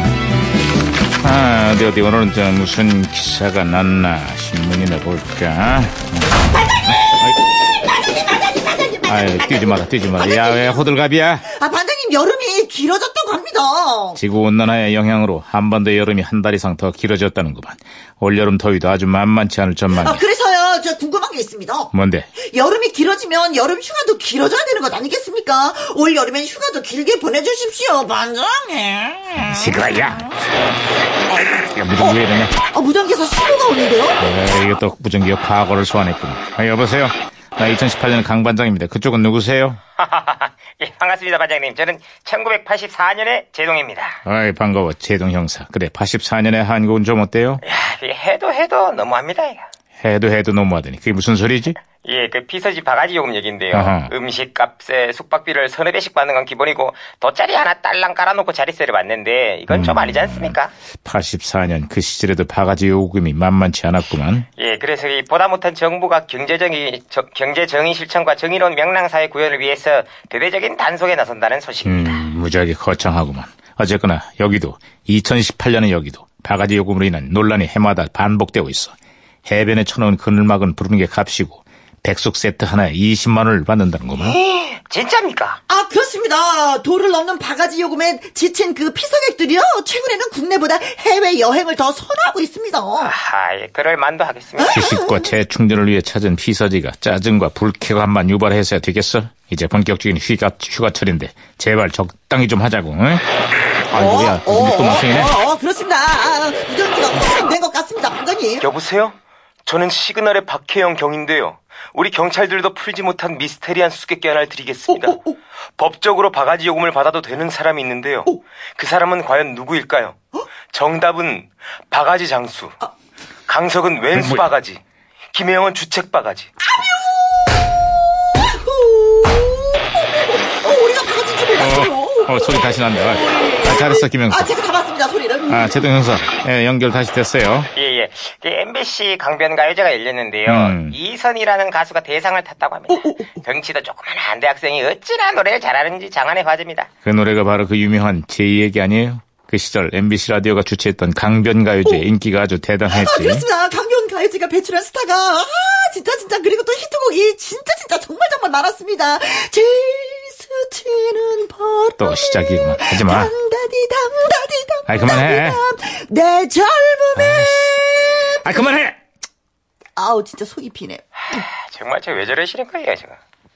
아 어디 어디 오늘은 저 무슨 기사가 났나 신문이나 볼까 반장님, 반장님, 반장님, 아유 반장님. 뛰지 마라 뛰지 마라 야왜 호들갑이야 아, 반장님, 여름이 길어졌다고 합니다. 지구온난화의 영향으로 한반도의 여름이 한 달 이상 더 길어졌다는구만 올여름 더위도 아주 만만치 않을 아, 전망이야 그래서요, 저 궁금한 게 있습니다. 뭔데 여름이 길어지면 여름 휴가도 길어져야 되는 것 아니겠습니까? 올 여름엔 휴가도 길게 보내주십시오, 반장님. 지거야 야 무전기 왜 이러냐 아, 무전기에서 신호가 오는데요? 아, 이게 또 무전기가 과거를 소환했군요 아, 여보세요 나 2018년 강반장입니다 그쪽은 누구세요 예, 반갑습니다, 반장님. 저는 1984년에 제동입니다. 아이 반가워 제동 형사 그래 84년에 한국은 좀 어때요 야, 이게 해도 해도 너무합니다. 이거. 해도 해도 너무하더니 그게 무슨 소리지 예, 그 피서지 바가지 요금 얘기인데요. 아하. 음식 값에 숙박비를 서너 배씩 받는 건 기본이고 돗자리 하나 딸랑 깔아놓고 자릿세를 받는데 이건 음. 좀 아니지 않습니까? 84년 그 시절에도 바가지 요금이 만만치 않았구만 예, 그래서 이 보다 못한 정부가 경제정의 저- 경제정의 실천과 정의로운 명랑사회 구현을 위해서 대대적인 단속에 나선다는 소식입니다. 음, 무지하게 거창하구만. 어쨌거나 여기도 2018년에 여기도 바가지 요금으로 인한 논란이 해마다 반복되고 있어. 해변에 쳐놓은 그늘막은 부르는 게 값이고 백숙 세트 하나에 20만 원을 받는다는구만. 진짜입니까? 아, 그렇습니다. 도를 넘는 바가지 요금에 지친 그 피서객들이요, 최근에는 국내보다 해외 여행을 더 선호하고 있습니다. 아하, 예, 그럴 만도 하겠습니다. 휴식과 재충전을 위해 찾은 피서지가 짜증과 불쾌감만 유발해서야 되겠어? 이제 본격적인 휴가, 휴가철인데 제발 적당히 좀 하자고. 응? 아이고 야 무슨 또 망생이네. 어, 어, 그렇습니다. 아, 아, 무전기가 확산된 것 같습니다, 반장님. 여보세요? 저는 시그널의 박혜영 경인데요. 우리 경찰들도 풀지 못한 미스테리한 수수께끼 하나를 드리겠습니다. 오, 오, 오. 법적으로 바가지 요금을 받아도 되는 사람이 있는데요. 그 사람은 과연 누구일까요? 정답은 바가지 장수. 강석은 왼수 뭐야? 바가지. 김혜영은 주책 바가지. 어, 우리가 바가지인 줄 몰랐어요. 어, 어, 소리 다시 난다. 아, 잘했어 김영수. 아, 제가 잡았습니다, 소리를. 아 제동 형사 예, 연결 다시 됐어요. 예예. 그 MBC 강변가요제가 열렸는데요. 음. 이선이라는 가수가 대상을 탔다고 합니다. 덩치도 조그만한 대학생이 어찌나 노래를 잘하는지 장안의 화제입니다. 그 노래가 바로 그 유명한 제2 얘기 아니에요? 그 시절 MBC 라디오가 주최했던 강변가요제 의 인기가 아주 어? 아, 대단했지. 그렇습니다. 강연 가요제가 배출한 스타가 아 진짜 진짜 그리고 또 히트곡이 진짜 진짜 정말 정말 많았습니다. 제스치는 바람 또 시작이구만. 하지 마. 당다디 당다디 당. 아이, 그만해. 당다디당. 내 젊음에 아 그만해. 아우 진짜 속이 피네. 정말 저 왜 저러시는 거예요 지금?